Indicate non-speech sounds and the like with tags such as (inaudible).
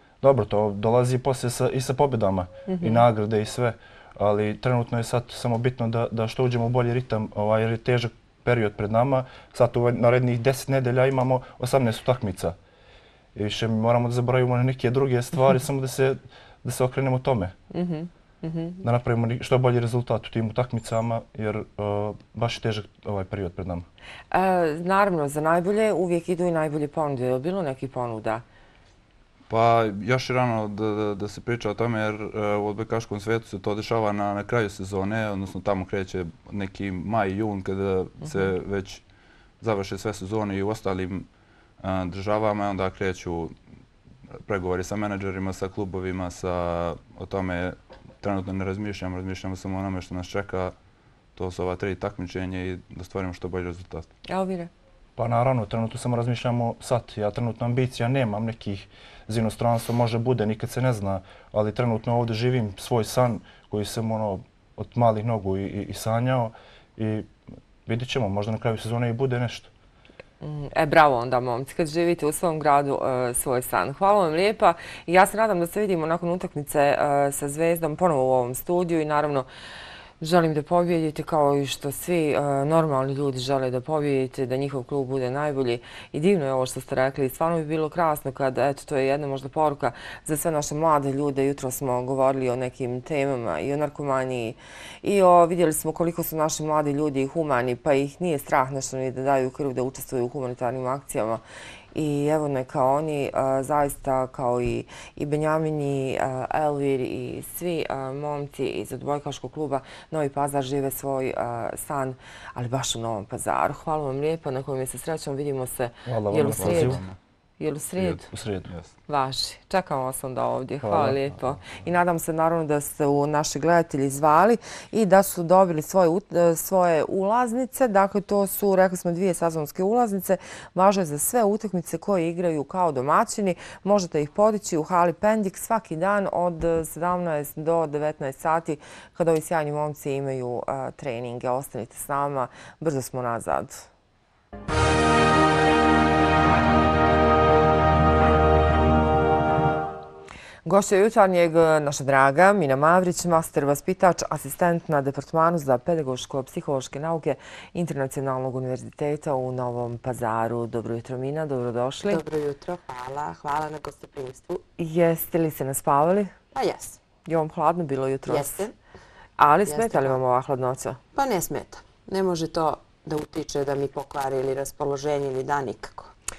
Dobro, to dolazi poslije sa, i sa pobjedama mm -hmm. i nagrade i sve ali trenutno je sad samo bitno da, da što uđemo u bolji ritam, ovaj, jer je težak period pred nama. Sad u narednih 10 nedelja imamo 18 utakmica. I više moramo da zaboravimo na neke druge stvari, (laughs) samo da se, da se okrenemo tome. Mm -hmm. Mm -hmm. Da napravimo što bolji rezultat u tim utakmicama, jer uh, baš je težak ovaj period pred nama. E, naravno, za najbolje uvijek idu i najbolje ponude. Je li bilo neki ponuda? Pa još je rano da, da, da se priča o tome jer uh, u odbojkaškom svijetu se to dešava na, na kraju sezone, odnosno tamo kreće neki maj, jun kada uh -huh. se već završe sve sezone i u ostalim uh, državama onda kreću pregovori sa menadžerima, sa klubovima, sa o tome trenutno ne razmišljamo, razmišljamo samo o onome što nas čeka, to su ova tri takmičenja i da stvorimo što bolji rezultat. Elvire? Pa naravno, trenutno samo razmišljamo sad. Ja trenutno ambicija nemam nekih za inostranstvo, može bude, nikad se ne zna, ali trenutno ovdje živim svoj san koji sam ono, od malih nogu i, i, i sanjao i vidit ćemo, možda na kraju sezone i bude nešto. Mm, e, bravo onda, momci, kad živite u svom gradu e, svoj san. Hvala vam lijepa i ja se nadam da se vidimo nakon utakmice e, sa Zvezdom ponovo u ovom studiju i naravno Želim da pobjedite kao i što svi e, normalni ljudi žele da pobjedite, da njihov klub bude najbolji. I divno je ovo što ste rekli. Stvarno bi bilo krasno kad, eto, to je jedna možda poruka za sve naše mlade ljude. Jutro smo govorili o nekim temama i o narkomaniji i o, vidjeli smo koliko su naši mladi ljudi humani, pa ih nije strah nešto ni da daju krv da učestvuju u humanitarnim akcijama i evo neka oni zaista kao i, i Benjamini, Elvir i svi momci iz odbojkaškog kluba Novi Pazar žive svoj san, ali baš u Novom Pazaru. Hvala vam lijepo, na kojem se srećom, vidimo se Hvala vam na Je li u srijedu? U srijedu, jes. Vaši. Čekamo vas onda ovdje. Hvala, Hvala lijepo. I nadam se naravno da ste u naši gledatelji zvali i da su dobili svoje, svoje ulaznice. Dakle, to su, rekli smo, dvije sezonske ulaznice. Važe za sve utakmice koje igraju kao domaćini. Možete ih podići u hali Pendik svaki dan od 17 do 19 sati kada ovi sjajni momci imaju uh, treninge. Ostanite s nama. Brzo smo nazad. Gošća jutarnjeg naša draga Mina Mavrić, master vaspitač, asistent na Departmanu za pedagoško-psihološke nauke Internacionalnog univerziteta u Novom pazaru. Dobro jutro Mina, dobrodošli. Dobro jutro, hvala. Hvala na gostoprinstvu. Jeste li se naspavali? Pa jes. Je vam hladno bilo jutro? Jeste. Ali smeta li vam ova hladnoća? Pa ne smeta. Ne može to da utiče da mi pokvari ili raspoloženje ili da nikako.